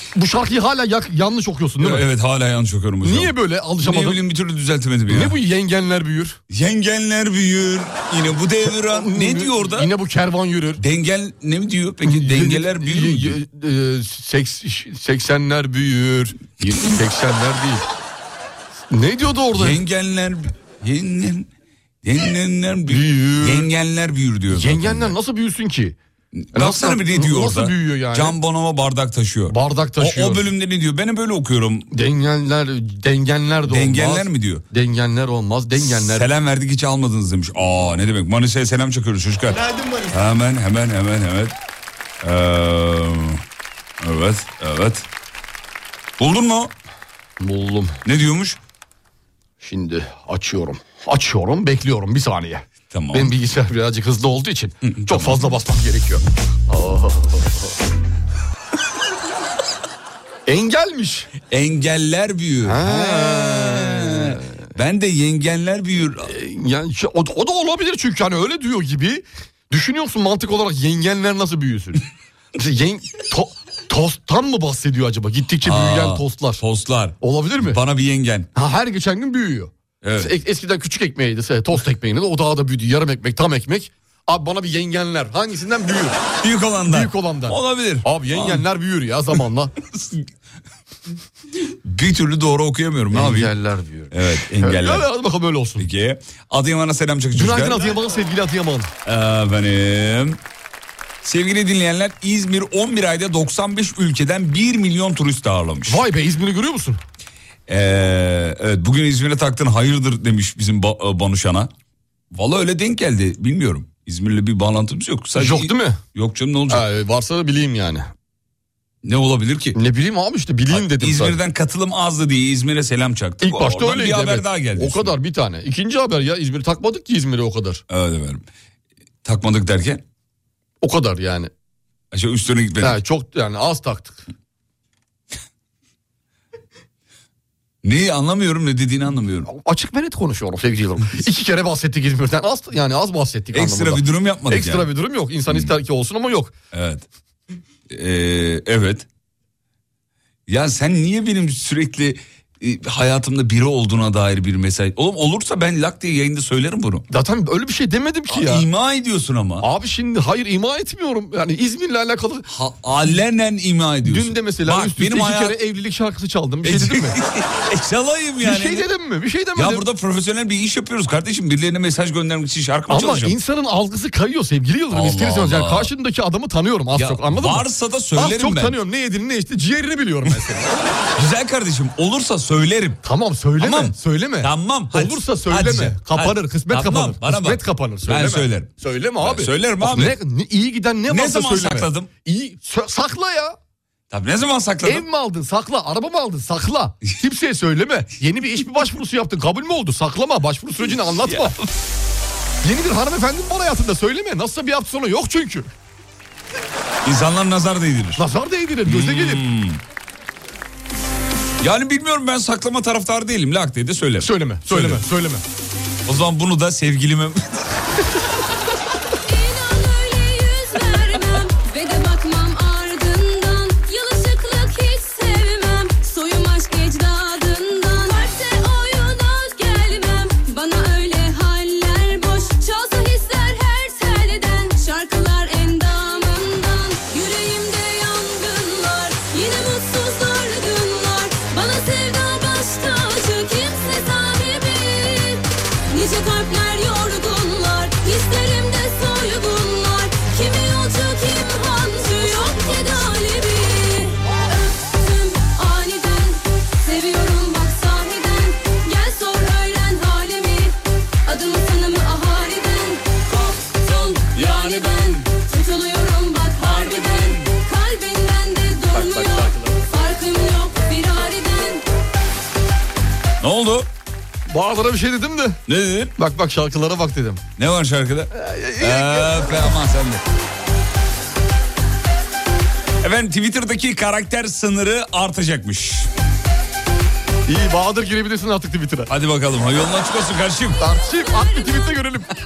Bu şarkıyı hala yak- yanlış okuyorsun değil mi? Evet hala yanlış okuyorum hocam. Niye böyle alışamadın? Ne bileyim bir türlü düzeltemedim ya. Ne bu yengenler büyür? Yengenler büyür. Yine bu devran. ne diyor orada? Yine bu kervan yürür. Dengel ne mi diyor? Peki dengeler büyür mü? diyor? mü? e, Seks, 80'ler büyür. 80'ler değil. Ne diyordu orada? Yengenler yengen, yengenler büyür. Yengenler büyür diyor. zaten. Yengenler nasıl büyüsün ki? Baksana bir ne diyor Nasıl orada? büyüyor yani? Can Bonomo bardak taşıyor. Bardak taşıyor. O, o bölümde ne diyor? Ben hep böyle okuyorum. Dengenler, dengenler de olmaz. Dengenler mi diyor? Dengenler olmaz, dengenler. Selam verdik hiç almadınız demiş. Aa ne demek? Manisa'ya selam çakıyoruz çocuklar. Verdim Manisa. Hemen hemen hemen hemen. Ee, evet evet. Buldun mu? Buldum. Ne diyormuş? Şimdi açıyorum. Açıyorum, bekliyorum bir saniye. Tamam. Benim bilgisayar birazcık hızlı olduğu için çok fazla basmam gerekiyor. Aa. Engelmiş. Engeller büyür. Ha. Ben de yengenler büyür. Yani şey- o, da- o da olabilir çünkü hani öyle diyor gibi. Düşünüyorsun mantık olarak yengenler nasıl büyüsün? İşte Yen, to- tosttan mı bahsediyor acaba? Gittikçe büyüyen Aa, tostlar. Tostlar. Olabilir mi? Bana bir yengen. Ha, her geçen gün büyüyor. Evet. Es- Eskiden küçük ekmeğiydi se- tost ekmeğini de o daha da büyüdü. Yarım ekmek tam ekmek. Abi bana bir yengenler hangisinden büyür? Büyük olandan. Büyük olandan. Olabilir. Abi yengenler büyür ya zamanla. Bir türlü doğru okuyamıyorum. Ne yapayım? Engeller büyür. Evet Öyle, engeller. hadi bakalım öyle olsun. Peki. Adıyaman'a selam çakı çocuklar. Günaydın Adıyaman sevgili Adıyaman. Efendim. Sevgili dinleyenler İzmir 11 ayda 95 ülkeden 1 milyon turist ağırlamış. Vay be İzmir'i görüyor musun? Ee, evet bugün İzmir'e taktın hayırdır demiş bizim ba- e, Banuşan'a. Valla öyle denk geldi bilmiyorum. İzmir'le bir bağlantımız yok. Sadece Yok değil mi? Yok canım ne olacak? Ha, varsa da bileyim yani. Ne olabilir ki? Ne bileyim abi işte bileyim dedim. sadece. İzmir'den katılım azdı diye İzmir'e selam çaktık. İlk başta Oradan öyleydi. Bir haber evet. daha geldi. O kadar bir tane. İkinci haber ya İzmir'i takmadık ki İzmir'e o kadar. Evet efendim. Takmadık derken? O kadar yani. Şey üstüne gitmedik. Ha, çok yani az taktık. Neyi anlamıyorum ne dediğini anlamıyorum. Açık ve net konuşuyorum sevgili Yıldırım. İki kere bahsettik İzmir'den. Az, yani az bahsettik Ekstra anlamında. bir durum yapmadık Ekstra yani. Hmm. bir durum yok. İnsan ister ki olsun ama yok. Evet. Ee, evet. Ya sen niye benim sürekli e, hayatımda biri olduğuna dair bir mesaj... Oğlum olursa ben lak diye yayında söylerim bunu. Zaten öyle bir şey demedim ki ya. Ya. İma ediyorsun ama. Abi şimdi hayır ima etmiyorum. Yani İzmir'le alakalı Ha, alenen ima ediyorsun. dün de mesela Bak, üst üste benim iki hayat- kere evlilik şarkısı çaldım. Bir şey dedim mi? E, çalayım yani. Bir şey dedim mi? Bir şey demedim. Ya burada profesyonel bir iş yapıyoruz kardeşim. Birilerine mesaj göndermek için şarkı mı Ama çalacağım? insanın algısı kayıyor sevgili Yıldırım Allah ister istemez. Yani Allah. karşındaki adamı tanıyorum az Ya çok anladın mı? varsa da söylerim Az çok ben. tanıyorum ne yediğini ne içtiğini ciğerini biliyorum mesela. Güzel kardeşim olursa söylerim. tamam söyleme Tamam. söyleme. Tamam. hadi. Olursa söyleme. Hadi. Kapanır Hadi. kısmet Tamam, kapanır. bana kısmet bak. kapanır söyleme. Ben söylerim. Söyleme Ben abi. söylerim Bak, abi. Ne, ne, iyi giden ne varsa Ne zaman söyleme. sakladım? İyi sö- sakla ya. Tabii ne zaman sakladım? Ev mi aldın sakla, araba mı aldın sakla. Kimseye söyleme. Yeni bir iş mi başvurusu yaptın kabul mü oldu saklama başvuru sürecini anlatma. Yeni bir hanımefendi mi var hayatında söyleme. Nasılsa bir hafta sonra yok çünkü. İnsanlar nazar değdirir. Hmm. Nazar değdirir, göze gelir. Yani bilmiyorum ben saklama taraftarı değilim. Lak diye de söylerim. Söyleme, söyleme, söyleme. O zaman bunu da sevgilime... vermem ve de bakmam ardından Yalışıklık hiç sevmem Soyum aşk ecdadından Kalpte oyuna gelmem Bana öyle haller boş Çalsa hisler her telden Şarkılar endamından Yüreğimde yangınlar Yine mutsuzlar günler Bana sevda baş tacı Kimse sahibi Nice kalpler yorgunlar hislerimde soygunlar Kimi yolcu kim hancı Yok ki galibi Öptüm aniden Seviyorum bak sahiden Gel sor öğren Ne oldu? Bağlara bir şey dedim de. Ne dedin? Bak bak şarkılara bak dedim. Ee, Ne var şarkıda? Ee, Öpe aman sen de. Efendim Twitter'daki karakter sınırı artacakmış. İyi Bahadır girebilirsin artık Twitter'a. Hadi bakalım ha yolun açık olsun kardeşim. Tartışayım at bir tweet'te görelim.